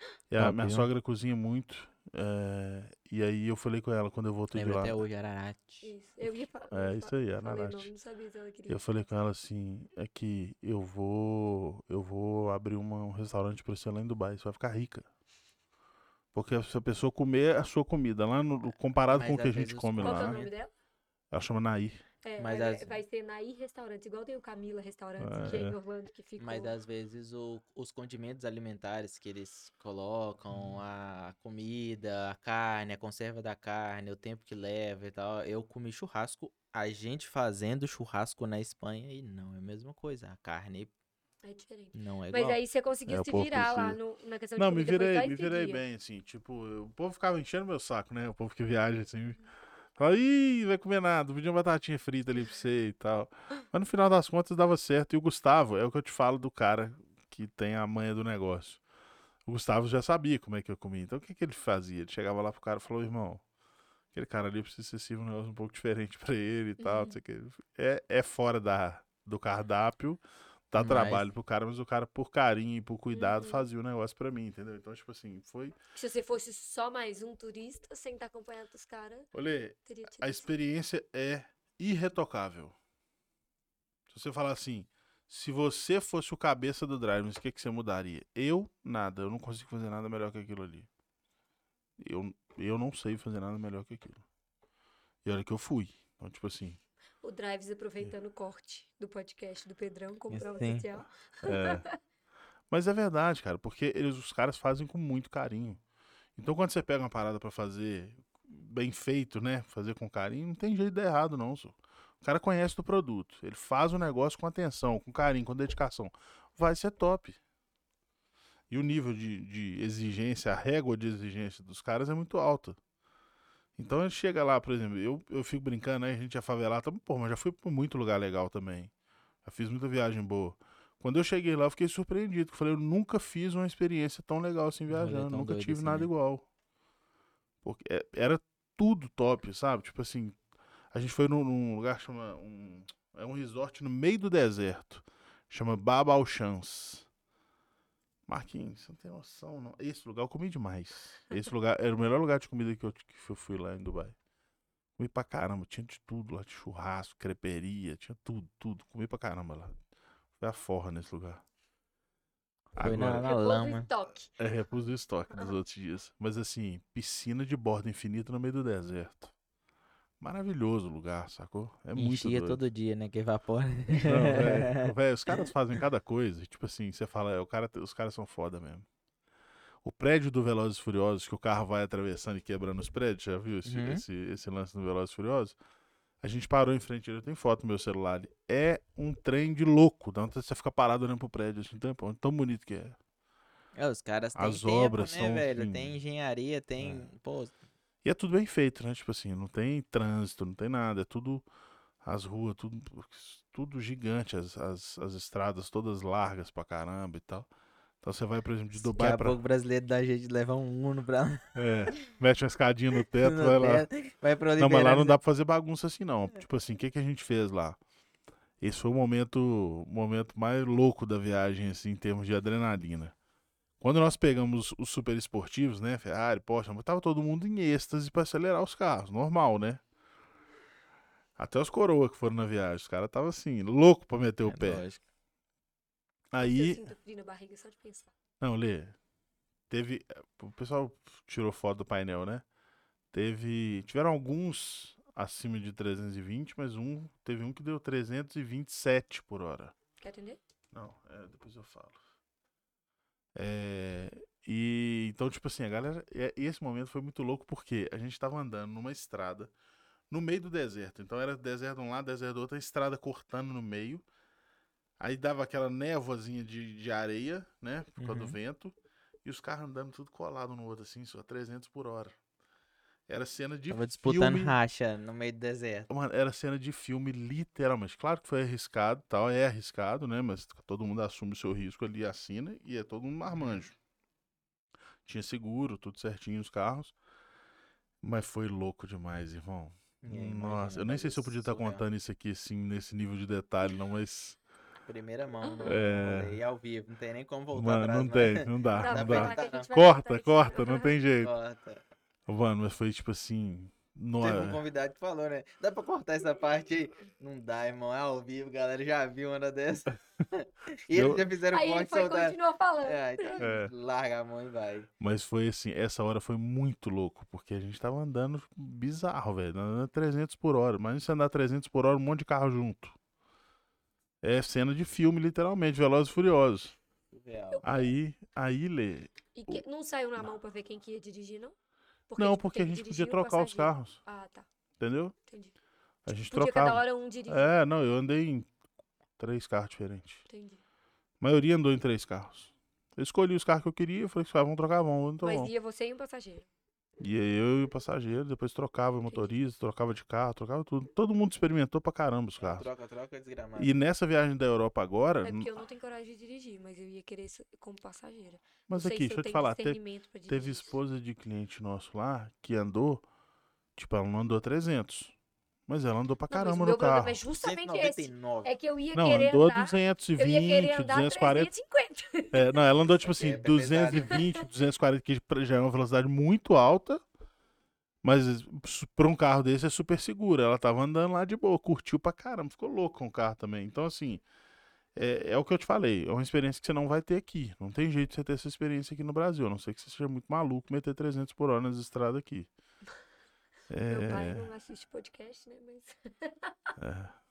E a minha sogra cozinha muito. é, e aí eu falei com ela quando eu voltei de Lembro lá. até hoje, Ararate. Isso. Eu ia falar. É, isso aí, falei Ararate. nome, não sabia se ela queria. Eu falei com ela assim, é que eu vou, eu vou abrir uma- um restaurante pra você lá em Dubai, você vai ficar rica. Porque se a pessoa comer a sua comida lá no, comparado Mas com o que a gente come Qual que é o lá, nome dela? ela chama Nair. É, Mas vai, as- vai ser na I Restaurantes, igual tem o Camila Restaurantes, Ah, que é em é. Orlando, que ficou... Mas às vezes o- os condimentos alimentares que eles Hum. colocam, a comida, a carne, a conserva da carne, o tempo que leva e tal. Eu comi churrasco, a gente fazendo churrasco na Espanha e não é a mesma coisa. A carne É diferente. não é Mas igual. aí você conseguiu É, se virar lá no- na questão Não, de me comida, foi só virei, me virei dia. bem, assim, tipo, o povo ficava enchendo meu saco, né? O povo que viaja, assim, fala, ih, vai comer nada, pedi uma batatinha frita ali pra você e tal. Mas no final das contas dava certo. E o Gustavo, é o que eu te falo do cara que tem a manha do negócio. O Gustavo já sabia como é que eu comia. Então o que, que ele fazia? Ele chegava lá pro cara e falou, irmão, aquele cara ali precisa ser um negócio um pouco diferente pra ele e tal, Uhum. não sei o que. É, é fora da, do cardápio, dá Mas- trabalho pro cara, mas o cara, por carinho e por cuidado, Uhum. fazia o negócio pra mim, entendeu? Então, tipo assim, foi. Se você fosse só mais um turista, sem estar acompanhado dos caras, Olha, a experiência é irretocável. Se você falar assim, se você fosse o cabeça do Drive, o que, que você mudaria? Eu, nada. Eu não consigo fazer nada melhor que aquilo ali. Eu, eu não sei fazer nada melhor que aquilo. E olha que eu fui. Então, tipo assim, O Drives aproveitando o corte do podcast do Pedrão como prova Sim. social. É. Mas é verdade, cara, porque eles, os caras fazem com muito carinho. Então quando você pega uma parada pra fazer bem feito, né? Fazer com carinho, não tem jeito de dar errado, não. só. O cara conhece do produto. Ele faz o negócio com atenção, com carinho, com dedicação. Vai ser top. E o nível de, de exigência, a régua de exigência dos caras é muito alta. Então a gente chega lá, por exemplo, eu, eu fico brincando, né? A gente é favelado, pô, mas já fui pra muito lugar legal também. Já fiz muita viagem boa. Quando eu cheguei lá, eu fiquei surpreendido. Eu falei, eu nunca fiz uma experiência tão legal assim viajando. tão Nunca tive assim, nada né? igual. Porque é- era tudo top, sabe? Tipo assim, a gente foi num, num lugar que chama. Um, é um resort no meio do deserto. Chama Baba Shams. Marquinhos, você não tem noção, não. Esse lugar eu comi demais. Esse lugar era o melhor lugar de comida que eu, que eu fui lá em Dubai. Comi pra caramba, tinha de tudo lá, de churrasco, creperia, tinha tudo, tudo. Comi pra caramba lá. Foi a forra nesse lugar. Foi na- Agora, na Repouso lama. estoque. é repouso do estoque dos outros dias. Mas assim, piscina de borda infinita no meio do deserto. Maravilhoso o lugar, sacou? É muito Enchia doido. todo dia, né? Que evapora. Não, velho, velho, os caras fazem cada coisa. Tipo assim, você fala, é, o cara, os caras são foda mesmo. O prédio do Velozes Furiosos, que o carro vai atravessando e quebrando os prédios, já viu esse, Uhum. esse, esse lance do Velozes Furiosos? A gente parou em frente, eu tenho foto no meu celular ali. É um trem de louco, dá vontade de você ficar parado olhando pro prédio, assim, tão, tão bonito que é. É, os caras têm As tempo, obras né, são, velho? assim, Tem engenharia, tem. Pô, E é tudo bem feito, né? Tipo assim, não tem trânsito, não tem nada. É tudo. As ruas, tudo, tudo gigante. As, as, as estradas todas largas pra caramba e tal. Então você vai, por exemplo, de daqui Dubai a pra. pouco o brasileiro dá jeito de levar um Uno pra. É, mete uma escadinha no teto, no vai lá. teto, Vai pra Não, mas lá não dá pra fazer bagunça assim, não. Tipo assim, o que, que a gente fez lá? Esse foi o momento, o momento mais louco da viagem, assim, em termos de adrenalina. Quando nós pegamos os super esportivos, né? Ferrari, Porsche, tava todo mundo em êxtase pra acelerar os carros, normal, né? Até os coroa que foram na viagem, os caras tava assim, louco pra meter o É pé. lógico. Eu Aí, sinto frio na barriga só de pensar. não, Lê. Teve. O pessoal tirou foto do painel, né? Teve. Tiveram alguns acima de 320, mas um. Teve um que deu 327 por hora. Quer atender? Não, é, depois eu falo. É, e então, tipo assim, a galera. Esse momento foi muito louco porque a gente tava andando numa estrada no meio do deserto. Então era deserto de um lado, deserto do outro, a estrada cortando no meio. Aí dava aquela névoazinha de, de areia, né? Por causa do Uhum. vento. E os carros andando tudo colado no outro, assim, só 300 por hora. Era cena de Tava disputando filme. racha no meio do deserto. Mano, era cena de filme, literalmente. Claro que foi arriscado, tal, é arriscado, né? Mas todo mundo assume o seu risco ali, assina, e é todo mundo marmanjo. Tinha seguro, tudo certinho nos carros. Mas foi louco demais, irmão. É, Nossa, imagina, eu nem sei se eu podia estar surreal. contando isso aqui, assim, nesse nível de detalhe, não, mas. Primeira mão, né? É. E ao vivo, não tem nem como voltar Mano, atrás. não né? tem, não dá, não pra dá. Corta, corta, não tem jeito. Corta. Mano, mas foi tipo assim. Não Teve é- um convidado que falou, né? Dá pra cortar essa parte aí? Não dá, irmão. É ao vivo, galera já viu uma dessa. e eles Eu- já fizeram Aí ele corte foi e soltaram. continuou falando. É, então É. larga a mão e vai. Mas foi assim, essa hora foi muito louco, porque a gente tava andando bizarro, velho. Andando 300 por hora. Mas se andar 300 por hora, um monte de carro junto. É cena de filme, literalmente, Velozes e Furiosos. Surreal. Aí, aí, Lê. E que- não saiu na mão pra ver quem que ia dirigir, não? Não, tipo, porque a gente podia trocar os carros, Ah, tá. entendeu? Entendi. A gente Podia cada trocava. hora um dirigir. É, não, eu andei em três carros diferentes. Entendi. A maioria andou em três carros. Eu escolhi os carros que eu queria, eu falei que vamos trocar, vamos, então Mas vamos. ia você e um passageiro. E aí eu e o passageiro, depois trocava o motorista, trocava de carro, trocava tudo. Todo mundo experimentou pra caramba os carros. Troca, troca, desgramado. E nessa viagem da Europa agora, É porque eu não tenho coragem de dirigir, mas eu ia querer ser como passageira. mas não aqui, se deixa eu te falar, pra teve esposa de cliente nosso lá que andou, tipo, ela não andou 300, mas ela andou pra Não, mas caramba meu no problema carro. é justamente esse. 199. É que eu ia Não, querer andou andar. 220, eu ia querer andar 240. 350. É, não, ela andou tipo assim, É, pesado. 220, 240, que já é uma velocidade muito alta. Mas pra um carro desse é super seguro. Ela tava andando lá de boa, curtiu pra caramba, ficou louco com o carro também. Então, assim, é, é o que eu te falei, é uma experiência que você não vai ter aqui. Não tem jeito de você ter essa experiência aqui no Brasil, a não ser que você seja muito maluco meter 300 por hora nas estradas aqui. Meu pai É, não assiste podcast, né? Mas é,